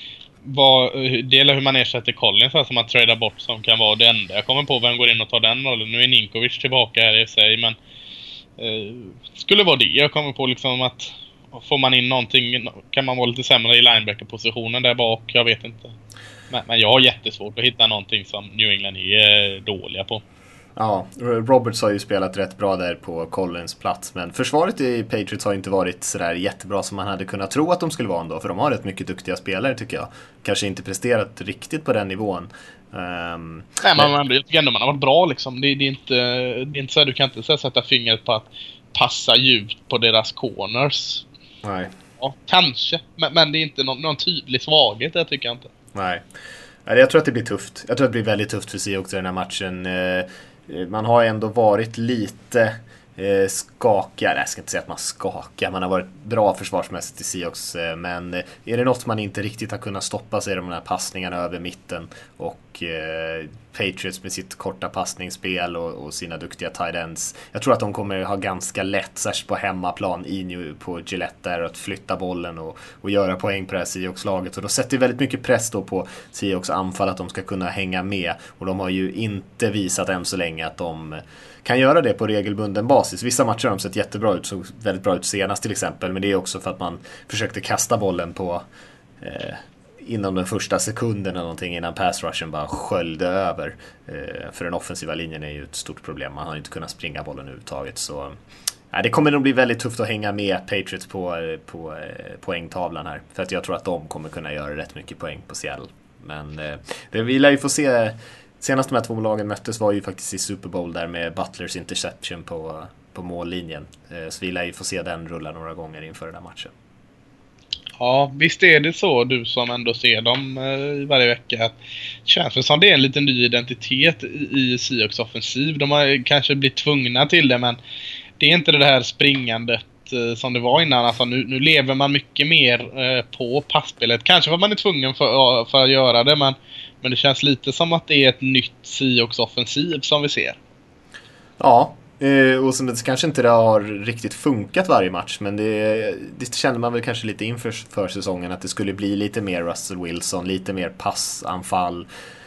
vad, det gäller hur man ersätter Collins här som man tradar bort som kan vara det enda jag kommer på vem går in och tar den rollen. Nu är Ninkovic tillbaka här i sig men eh, skulle vara det jag kommer på liksom att får man in någonting kan man vara lite sämre i linebacker-positionen där bak. Jag vet inte. Men, men jag har jättesvårt att hitta någonting som New England är dåliga på. Ja, Roberts har ju spelat rätt bra där på Collins plats men försvaret i Patriots har inte varit sådär jättebra som man hade kunnat tro att de skulle vara ändå för de har rätt mycket duktiga spelare tycker jag. Kanske inte presterat riktigt på den nivån. Um, Nej men, men jag tycker ändå man har varit bra liksom. Det, det är inte, det är inte så här, du kan inte så sätta fingret på att passa djupt på deras corners. Nej. Ja, kanske. Men, men det är inte någon, någon tydlig svaghet det tycker jag inte. Nej. Jag tror att det blir tufft. Jag tror att det blir väldigt tufft för Seahawks i den här matchen. Eh, eh, man har ändå varit lite eh, skakar, jag ska inte säga att man skakar, man har varit bra försvarsmässigt i Seahawks. Eh, men eh, är det något man inte riktigt har kunnat stoppa så är det de här passningarna över mitten. Och eh, Patriots med sitt korta passningsspel och, och, sina duktiga tight ends. Jag tror att de kommer ha ganska lätt, särskilt på hemmaplan i New, på Gillette där, att flytta bollen och, och göra poäng på det här Seahawks-laget. Och då sätter väldigt mycket press då på Seahawks anfall att de ska kunna hänga med. Och de har ju inte visat än så länge att de kan göra det på regelbunden basis. Vissa matcher har de sett jättebra ut, såg väldigt bra ut senast till exempel. Men det är också för att man försökte kasta bollen på eh, inom den första sekunden eller någonting innan pass rushen bara sköljde över. Eh, för den offensiva linjen är ju ett stort problem. Man har inte kunnat springa bollen överhuvudtaget. Så eh, det kommer nog bli väldigt tufft att hänga med Patriots på, eh, på eh, poängtavlan här. För att jag tror att de kommer kunna göra rätt mycket poäng på Seattle. Men eh, det, vi lär ju få se Senast de här två lagen möttes var ju faktiskt i Super Bowl där med Butlers interception på, på mållinjen. Eh, så vi lär ju få se den rulla några gånger inför den här matchen. Ja, visst är det så du som ändå ser dem eh, varje vecka. Att känns som det är en liten ny identitet i Seahawks offensiv. De har kanske blivit tvungna till det men det är inte det här springandet eh, som det var innan. Alltså nu, nu lever man mycket mer eh, på passspelet. Kanske för att man är tvungen för, för att göra det men men det känns lite som att det är ett nytt Seahawks offensiv som vi ser. Ja, eh, och som det kanske inte har riktigt funkat varje match, men det, det kände man väl kanske lite inför för säsongen att det skulle bli lite mer Russell Wilson, lite mer passanfall.